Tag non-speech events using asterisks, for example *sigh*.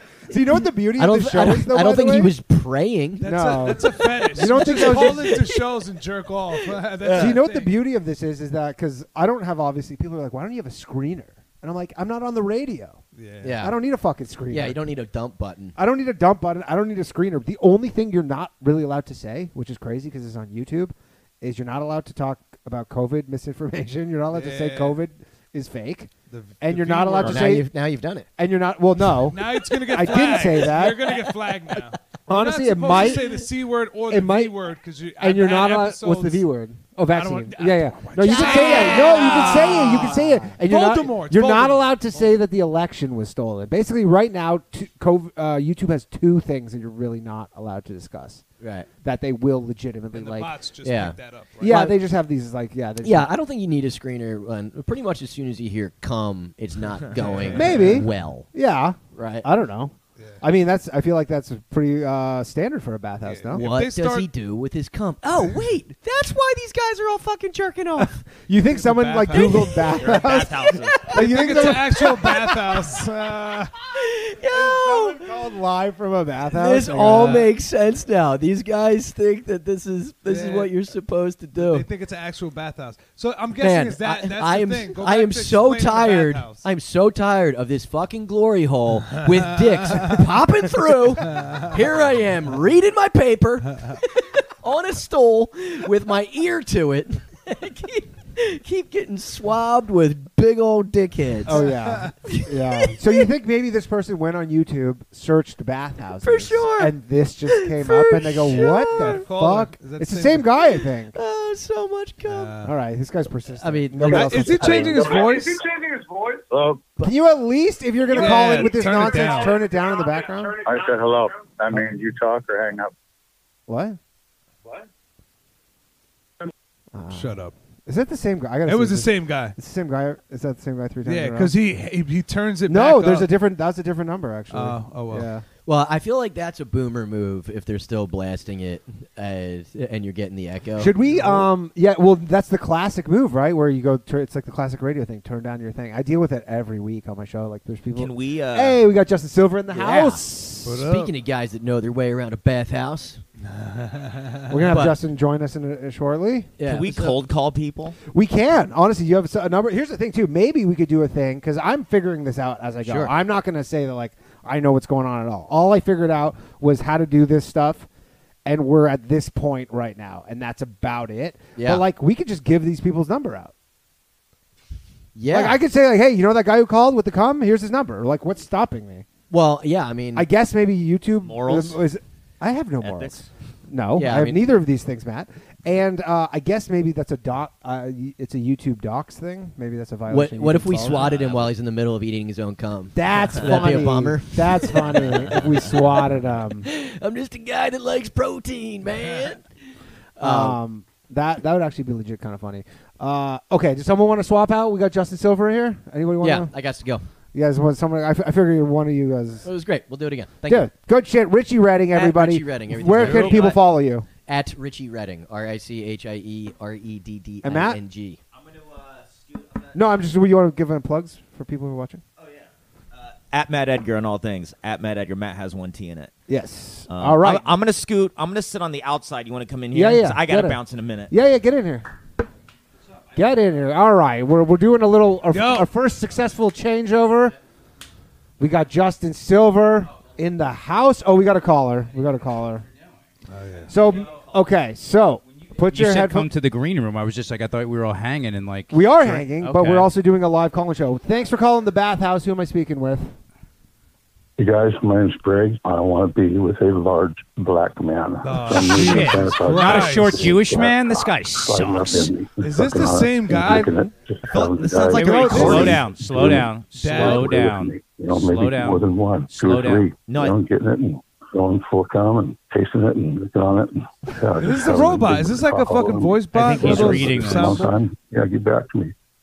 So you know what the beauty I of don't, this th- show I is, don't, though. I by don't the think way? he was praying. That's, No. a, that's a fetish. You don't think Just that was call into shows and jerk off? *laughs* That's Do you know what the thing. beauty of this is? Is that because I don't have obviously people are like, why don't you have a screener? And I'm like, I'm not on the radio. Yeah. Yeah. I don't need a fucking screener. Yeah, you don't need a dump button. I don't need a dump button. I don't need a screener. The only thing you're not really allowed to say, which is crazy because it's on YouTube, is you're not allowed to talk about COVID *laughs* misinformation. You're not allowed to say Yeah. COVID is fake. The- And the you're not V allowed word. to Well, now, say- you've, now you've done it. And you're not. Well, no. *laughs* Now it's gonna get. I flagged. didn't say that. You're gonna get flagged now. Honestly, you're it not supposed might- to say the c word or it the might- v word because you and I've you're had not allowed. What's the episodes- V word? Oh, don't vaccine. want- I yeah, don't yeah. want No, you can say it. No, you can say it. You can say it. And you're Voldemort. not. You're not Voldemort. allowed to say that the election was stolen. Basically, right now, t- COVID, uh, YouTube has two things that you're really not allowed to discuss Right. that they will legitimately And the like. bots just Yeah. picked that up. Right? Yeah, Well- they just have these like yeah. they just- Yeah, I don't think you need a screener. When, pretty much as soon as you hear "come," *laughs* it's not going Maybe. well, yeah. right? I don't know. Yeah. I mean, that's. I feel like that's pretty uh, standard for a bathhouse. Yeah. No, If what they does start- he do with his cum? Oh, wait, that's why these guys are all fucking jerking off. you think someone *laughs* like bathhouse. Googled bathhouse? Bathhouses. *laughs* like, you think It's an someone *laughs* actual bathhouse. Uh, *laughs* Yo, called live from a bathhouse? this Like, all uh, makes sense now. These guys think that this is this Yeah. is what you're supposed to Oh. do. they think it's an actual bathhouse. So I'm guessing Man, it's that. I, that's I the am thing. Go I back am to so explaining the tired. bathhouse. I'm so tired of this fucking glory hole *laughs* with dicks popping through. Here I am reading my paper *laughs* on a stool with my ear to it. *laughs* keep, keep getting swabbed with big old dickheads. Oh yeah, yeah. So you think maybe this person went on YouTube, searched bathhouses, For sure. and this just came For up, and they go, "What the sure. Caller, fuck?" is that It's the the same- Uh, same guy, I think. Oh, so much cum. All right, this guy's persistent. I mean, Nobody uh, else is wants he to play. changing his voice? changing his voice? Hello? Can you at least, if you're gonna Yeah, call in with this turn it nonsense, down. turn it down in the background? I said hello. I mean, you talk or hang up. What? Shut up. Uh, Is that the same guy? I gotta It was see the this. same guy. It's the same guy. Is that the same guy three times? Yeah, in a row? because he, he *laughs* he turns it. no, back there's up. a different. That's a different number actually. Oh, oh, well. Yeah. Well, I feel like that's a boomer move if they're still blasting it as, and you're getting the echo. Should we? Um. Yeah. Well, that's the classic move, right? Where you go. Tur- it's like the classic radio thing. Turn down your thing. I deal with it every week on my show. Like there's people. Can we? Uh, hey, we got Justin Silver in the Yeah. house. What up? Speaking of guys that know their way around a bathhouse, We're gonna have But- Justin join us in a, shortly. yeah, Can we what's up? cold call people? We can. Honestly, you have s- a number. Here's the thing, too. Maybe we could do a thing because I'm figuring this out as I go. Sure. I'm not gonna say that like I know what's going on at all. All I figured out was how to do this stuff, and we're at this point right now, and that's about it. Yeah. But like, we could just give these people's number out. Yeah. Like, I could say like, hey, you know that guy who called with the cum? Here's his number. Like, what's stopping me? well, yeah. I mean, I guess maybe YouTube Morals? is- I have no morals. Ethics? No, Yeah, I I have mean- neither of these things, Matt. And uh, I guess maybe that's a doc. Uh, y- it's a YouTube docs thing. Maybe that's a what violation. of what if YouTube we policy. swatted him while he's in the middle of eating his own cum? *laughs* *laughs* That's Would funny. that be a bummer? That's *laughs* funny. if we swatted him, I'm just a guy that likes protein, man. *laughs* um, that that would actually be legit kind of funny. Uh, okay, does someone want to swap out? We got Justin Silver here. Anybody want yeah, to? I got to go. You guys want someone? I, f- I figure one of you guys. It was great. We'll do it again. Thank Dude, you. good shit, Richie Redding. At Everybody, Richie Redding, everything. where There can we people go. follow you? At Richie Redding, R I C H I E R E D D And Matt? I N G. I'm going to uh, scoot. I'm gonna, No, I'm just. You want to give them plugs for people who are watching? Oh, yeah. Uh, at Matt Edgar on all things. At Matt Edgar. Matt has one T in it. Yes. Um, All right. I'm, I'm going to scoot. I'm going to sit on the outside. You want to come in here? Yeah, yeah, 'Cause I got get it. to bounce in a minute. yeah, yeah. Get in here. Get in here. All right. We're we're doing a little our, Yo. our first successful changeover. We got Justin Silver in the house. Oh, we got a caller. We got a caller. So okay. So put You your said come headphones. to the green room. I was just like, I thought we were all hanging and like. We are hanging, but we're Okay. *laughs* also doing a live calling show. Thanks for calling the bathhouse. Who am I speaking with? Hey guys, my name's Greg. I want to be with a large black man. Oh, For some reason, shit. I thought Not a Christ. short Jewish man. This guy I love sucks. him. He's Is this the fucking same hot. guy? He's looking at just some This guy sounds like Hey, wait, a slow Corey. down, slow down, Dad. slow with down. me. You know, maybe Slow down. more than one, two Slow or three. down. No, you I- know, getting it and going full com and tasting it and looking on it. And, yeah, This is just a having robot. big Is this like a cock all over fucking me. voice I bot? think One of he's those reading It's them. been a long sound- time. Yeah, get back to me.